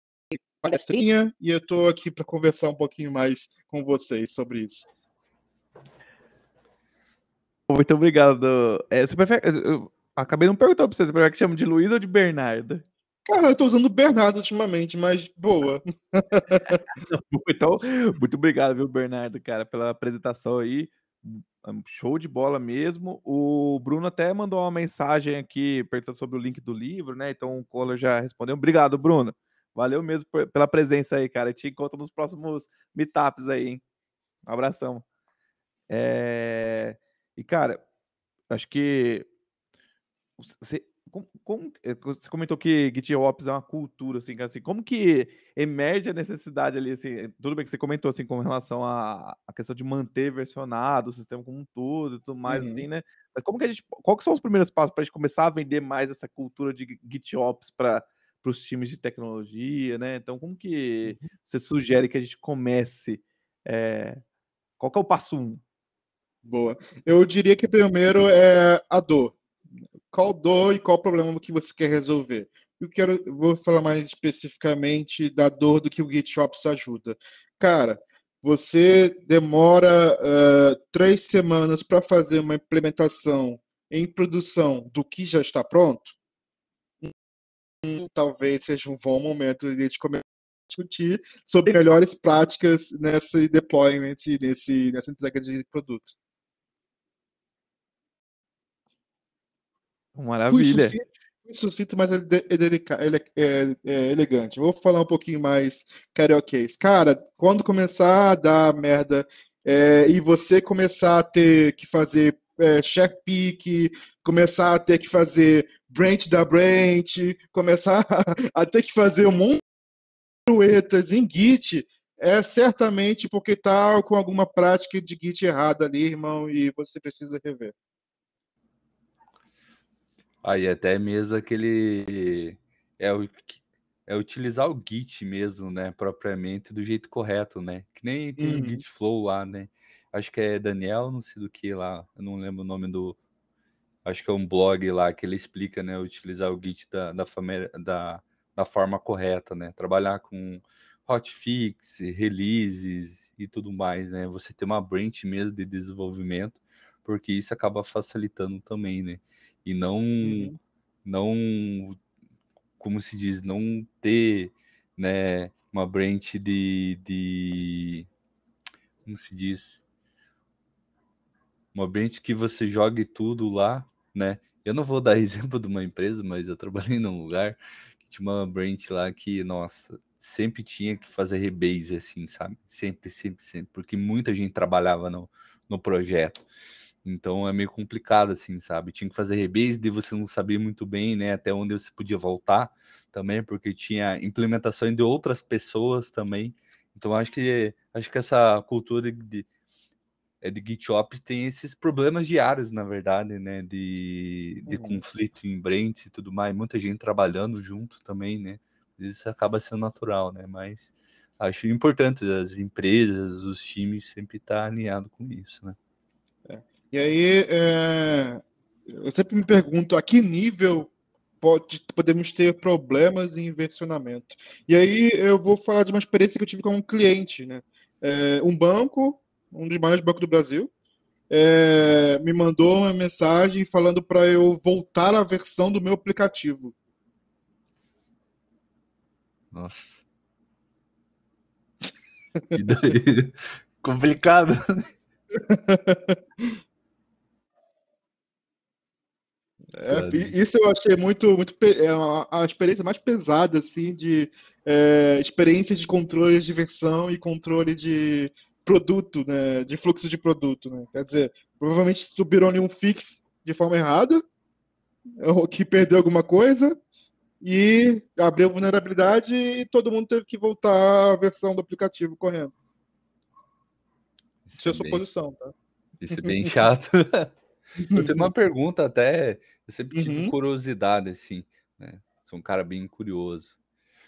palestrinha, e eu estou aqui para conversar um pouquinho mais com vocês sobre isso. Muito obrigado. É, você prefere... Eu acabei não perguntando pra você, você prefere que chame de Luiz ou de Bernardo? Cara, eu tô usando Bernardo ultimamente, mas boa. então, muito obrigado, viu, Bernardo, cara, pela apresentação aí. Show de bola mesmo. O Bruno até mandou uma mensagem aqui perguntando sobre o link do livro, né? Então o Collor já respondeu. Obrigado, Bruno. Valeu mesmo pela presença aí, cara. Te encontro nos próximos meetups aí, hein? Um abração. É... E, cara, acho que você, como, eh, você comentou que GitOps é uma cultura, assim, assim, como que emerge a necessidade ali, assim, tudo bem que você comentou, assim, com relação à, à questão de manter versionado o sistema como um todo e tudo mais, assim, uhum. assim, né? Mas como que a gente, qual que são os primeiros passos para a gente começar a vender mais essa cultura de GitOps para os times de tecnologia, né? Então, como que uhum. você sugere que a gente comece? É, qual que é o passo um? Boa. Eu diria que primeiro é a dor. Qual dor e qual problema que você quer resolver? Eu quero, vou falar mais especificamente da dor do que o GitOps ajuda. Cara, você demora uh, três semanas para fazer uma implementação em produção do que já está pronto? Talvez seja um bom momento de a gente começar a discutir sobre melhores práticas nesse deployment, nesse, nessa entrega de produto. Maravilha. Fui sucinto, mas ele, é, ele é, é, elegante. Vou falar um pouquinho mais carioquês. Cara, quando começar a dar merda é, e você começar a ter que fazer é, chef pick, começar a ter que fazer branch da branch, começar a, a ter que fazer um monte de ruetas em Git, é certamente porque tá com alguma prática de Git errada ali, irmão, e você precisa rever. Aí até mesmo aquele é o é utilizar o Git mesmo, né, propriamente do jeito correto, né? Que nem tem uhum. o Git Flow lá, né? Acho que é Daniel, não sei do que lá, eu não lembro o nome do acho que é um blog lá que ele explica, né, utilizar o Git da, da, família, da, da forma correta, né? Trabalhar com hotfix, releases e tudo mais, né? Você ter uma branch mesmo de desenvolvimento, porque isso acaba facilitando também, né? E não uhum. não como se diz não ter né uma branch de, de como se diz? Uma branch que você jogue tudo lá né? Eu não vou dar exemplo de uma empresa mas eu trabalhei num lugar que tinha uma branch lá que nossa sempre tinha que fazer rebase assim sabe? Sempre sempre sempre porque muita gente trabalhava no, no projeto então é meio complicado, assim, sabe? Tinha que fazer rebase, e você não sabia muito bem, né, até onde você podia voltar também, porque tinha implementação de outras pessoas também. Então acho que acho que essa cultura de, é de GitOps tem esses problemas diários, na verdade, né? De, de uhum. conflito em Brent e tudo mais, muita gente trabalhando junto também, né? Isso acaba sendo natural, né? Mas acho importante as empresas, os times sempre estar tá alinhado com isso, né? E aí, é, eu sempre me pergunto a que nível pode, podemos ter problemas em versionamento. E aí eu vou falar de uma experiência que eu tive com um cliente, né? É, um banco, um dos maiores bancos do Brasil, é, me mandou uma mensagem falando para eu voltar à versão do meu aplicativo. Nossa. Que, doideira, Complicado. É, isso eu achei muito, muito é uma, a experiência mais pesada assim de é, experiência de controle de versão e controle de produto, né, de fluxo de produto, né? Quer dizer, provavelmente subiram ali um fix de forma errada, ou que perdeu alguma coisa e abriu vulnerabilidade e todo mundo teve que voltar à versão do aplicativo correndo. Isso, Isso é, é suposição, tá? Isso é bem chato. Eu tenho uma pergunta até, eu sempre tive uhum. curiosidade, assim, né? Sou um cara bem curioso.